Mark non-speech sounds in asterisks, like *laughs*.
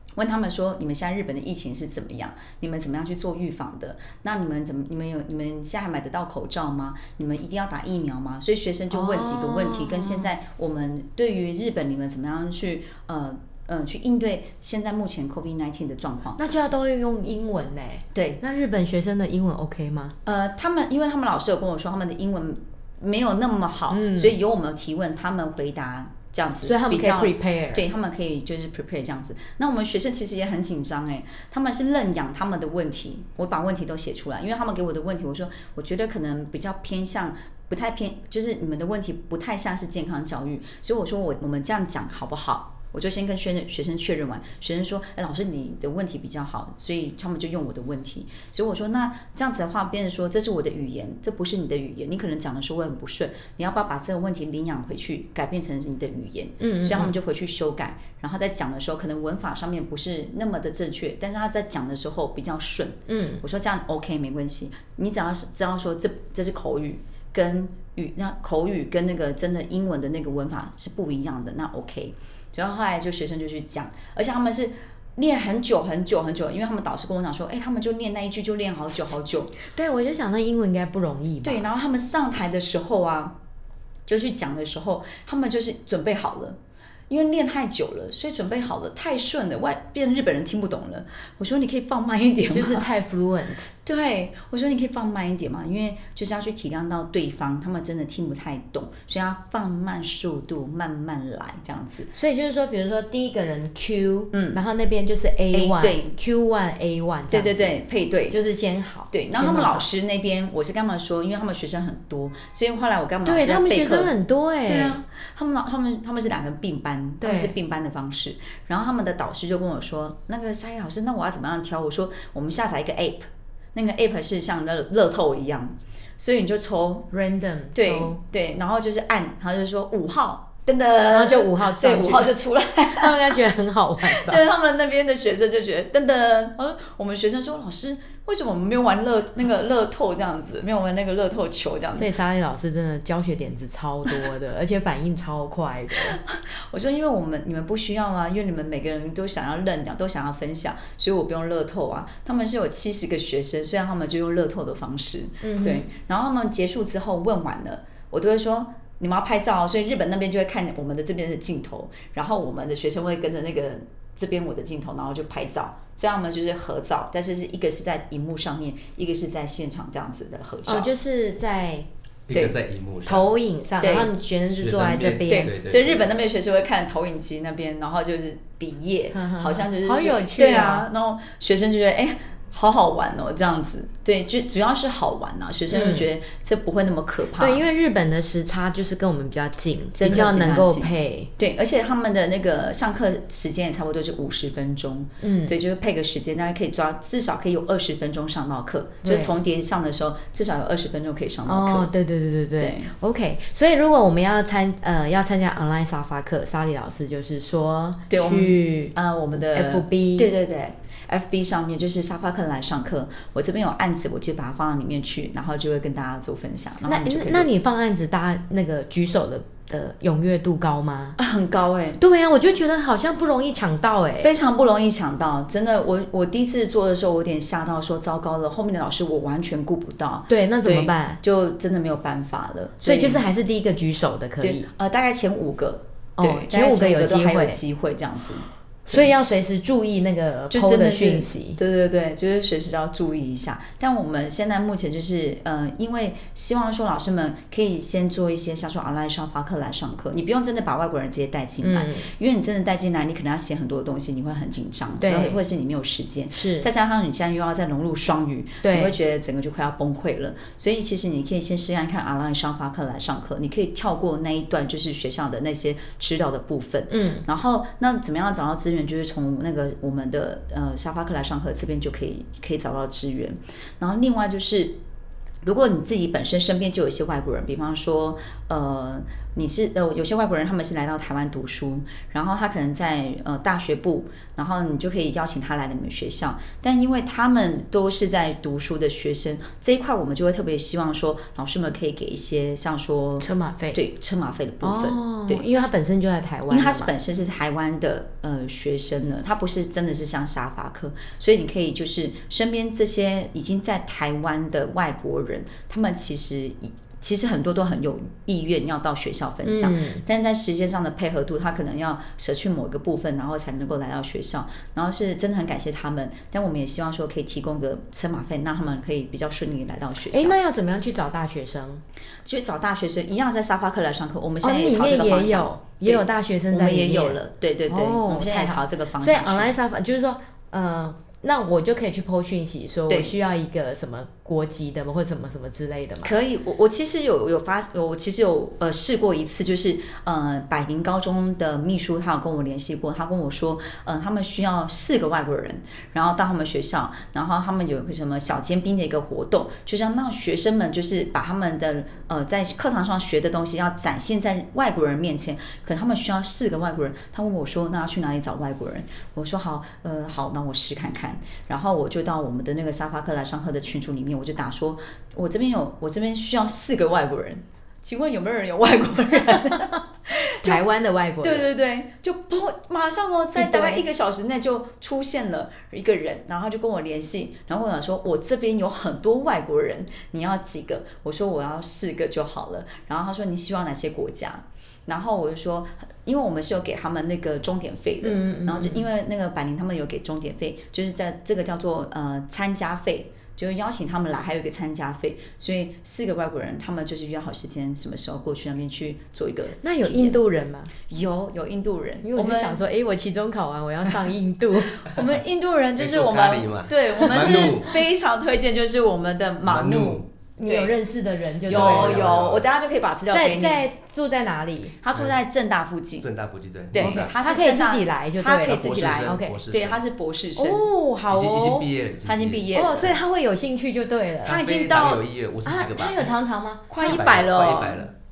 问他们说，你们现在日本的疫情是怎么样？你们怎么样去做预防的？那你们怎么？你们有你们现在还买得到口罩吗？你们一定要打疫苗吗？所以学生就问几个问题，哦跟现在我们对于日本你们怎么样去呃呃去应对现在目前 COVID 1 9的状况？那就要都要用英文呢。对，那日本学生的英文 OK 吗？呃，他们因为他们老师有跟我说，他们的英文没有那么好，嗯所以有我们提问，他们回答这样子，所以他们比可以较 prepare。对，他们可以就是 prepare 这样子。那我们学生其实也很紧张哎，他们是认养他们的问题，我把问题都写出来，因为他们给我的问题，我说我觉得可能比较偏向。不太偏，就是你们的问题不太像是健康教育，所以我说我我们这样讲好不好？我就先跟学生学生确认完，学生说：“哎，老师你的问题比较好，所以他们就用我的问题。”所以我说：“那这样子的话，变成说这是我的语言，这不是你的语言，你可能讲的时候会很不顺，你要不要把这个问题领养回去，改变成你的语言？”嗯，嗯所以他嗯。们就回去修改，然后在讲的时候，可能文法上面不是那么的正确，但是他在讲的时候比较顺。嗯，我说这样 OK 没关系，你只要是只要说这这是口语跟语那口语跟那个真的英文的那个文法是不一样的，那 OK。然后后来就学生就去讲，而且他们是。练很久很久很久，因为他们导师跟我讲说，哎、他们就练那一句就练好久好久，对，我就想那英文应该不容易吧？对，然后他们上台的时候啊，就去讲的时候，他们就是准备好了。因为练太久了，所以准备好了，太顺了，外变日本人听不懂了。我说你可以放慢一点吗，就是太 fluent。 *laughs* 对我说你可以放慢一点嘛，因为就是要去体谅到对方，他们真的听不太懂，所以要放慢速度，慢慢来这样子。所以就是说，比如说第一个人 Q，嗯然后那边就是 A one，对，Q one A one，对对，对，配对。就是先好。对，先然后他们弄好老师那边，我是跟他们说，因为他们学生很多，所以后来我跟他们老对师在他们备学课生很多哎、对啊，他们老他们他们是两个并班，他对们是并班的方式。然后他们的导师就跟我说，那个沙溢老师，那我要怎么样挑？我说我们下载一个 app，那个 app 是像乐乐透一样，所以你就抽， r a n d o m 对对，然后就是按，然后就说五号，噔噔，然然后就五号对上去，五号就出来。他们应该觉得很好玩吧？ *laughs* 对他们那边的学生就觉得噔噔，然后我们学生说老师，为什么我们没有玩乐那个乐透这样子，没有玩那个乐透球这样子所？以莎莉老师真的教学点子超多的，而且反应超快 *laughs* 的。我说，因为我们你们不需要啊，因为你们每个人都想要认养，都想要分享，所以我不用乐透啊。他们是有七十个学生，虽然他们就用乐透的方式，嗯对。然后他们结束之后问完了，我都会说你们要拍照哦，所以日本那边就会看我们的这边的镜头，然后我们的学生会跟着那个这边我的镜头，然后就拍照。所以他们就是合照，但是是一个是在荧幕上面，一个是在现场这样子的合照。哦，就是在一对个在荧幕上，投影上，对然后你学生就坐在这学生边。对所以日本那边的学生会看投影机那边，然后就是比耶嗯嗯，好像就是好说有趣啊对啊。然后学生就觉得哎、好好玩哦，这样子。对，就主要是好玩啊，学生就觉得这不会那么可怕。对，因为日本的时差就是跟我们比较近，真比的较能够比较近配。对，而且他们的那个上课时间也差不多是五十分钟，嗯，对，就是配个时间，大家可以抓至少可以有二十分钟上到课，就对是重叠上的时候至少有二十分钟可以上到课。哦，对对对对对对 o k 所以如果我们要参呃要参加 online 沙发课，莎莉老师就是说对我们去呃啊，我们的 FB 对对对， FB 上面，就是沙发客来上课，我这边有案子，我就把它放到里面去，然后就会跟大家做分享。然后那你就可以那你放案子，大家那个举手的的踊跃度高吗？啊很高哎、对啊，我就觉得好像不容易抢到哎、非常不容易抢到，真的，我我第一次做的时候，我有点吓到说糟糕了，后面的老师我完全顾不到，对，那怎么办？就真的没有办法了。所以就是还是第一个举手的可以对，，呃，大概前五个，哦对，前五个大概有都机还有会机会这样子，所以要随时注意那个就 PO 真的的是讯息。对对对，就是随时都要注意一下。但我们现在目前就是，呃，因为希望说老师们可以先做一些像说 online 上发课来上课，你不用真的把外国人直接带进来，嗯因为你真的带进来，你可能要写很多东西，你会很紧张，对然后或者是你没有时间。是再加上你现在又要再融入双语，对你会觉得整个就快要崩溃了。所以其实你可以先试看看 online 上发课来上课，你可以跳过那一段就是学校的那些指导的部分，嗯，然后那怎么样找到资源？就是从那个我们的呃沙发课来上课这边就可以可以找到资源。然后另外就是。如果你自己本身身边就有一些外国人，比方说，呃，你是呃有些外国人他们是来到台湾读书，然后他可能在呃大学部，然后你就可以邀请他来你们学校。但因为他们都是在读书的学生这一块，我们就会特别希望说，老师们可以给一些像说车马费对车马费的部分，哦，对，因为他本身就在台湾了嘛，因为他是本身是台湾的呃学生呢，他不是真的是像沙发客，所以你可以就是身边这些已经在台湾的外国人，他们其实呃其实很多都很有意愿要到学校分享，嗯但是在时间上的配合度，他可能要舍去某一个部分，然后才能够来到学校。然后是真的很感谢他们，但我们也希望说可以提供个车马费，让他们可以比较顺利地来到学校哎，。那要怎么样去找大学生？去找大学生一样在沙发课来上课，我们现哦，在也里朝这面个方也向。有也有对大学生我在们里面，也有了，对对对，哦我们现在太好朝这个方所以向去。 online 沙发就是说，呃，那我就可以去 PO 讯息，说我对需要一个什么国籍的吗，或者什么什么之类的嘛。可以，我我其实有有发，有我其实有呃试过一次，就是呃百灵高中的秘书，他有跟我联系过，他跟我说，呃他们需要四个外国人，然后到他们学校，然后他们有一个什么小尖兵的一个活动，就是要让学生们就是把他们的呃在课堂上学的东西要展现在外国人面前，可他们需要四个外国人，他问我说，那要去哪里找外国人？我说好，呃好，那我试看看，然后我就到我们的那个沙发课来上课的群组里面，我就打说，我这边有，我这边需要四个外国人，请问有没有人有外国人？台湾的外国人，对对对，就砰，马上哦，在大概一个小时内就出现了一个人，然后他就跟我联系，然后我想说，我这边有很多外国人，你要几个？我说我要四个就好了。然后他说你希望哪些国家？然后我就说，因为我们是有给他们那个钟点费的，嗯嗯嗯然后就因为那个百灵他们有给钟点费，就是在这个叫做呃参加费。就是邀请他们来，还有一个参加费，所以四个外国人，他们就是约好时间，什么时候过去那边去做一个体验。那有印度人吗？有有印度人，因为我们就想说，哎，我期中考完，我要上印 *laughs* 度，我们 *laughs* 印度人就是我可以做咖喱们嘛，对我们是马努非常推荐，就是我们的啊马努，你有认识的人就对有有了有有我等下就可以把资料给在你。在住在哪里？他住在正大附近，正大不计对，对正大，他是可以正大自己来就对他了，可以自己来博士生，OK，博士生对，他是博士生，哦，好已经已经哦，毕业了，他已经毕业哦，了，所以他会有兴趣就对了。他已经非常到有意义了，五十啊几个，吧他，有常常吗？快一百百了快哦，一百了，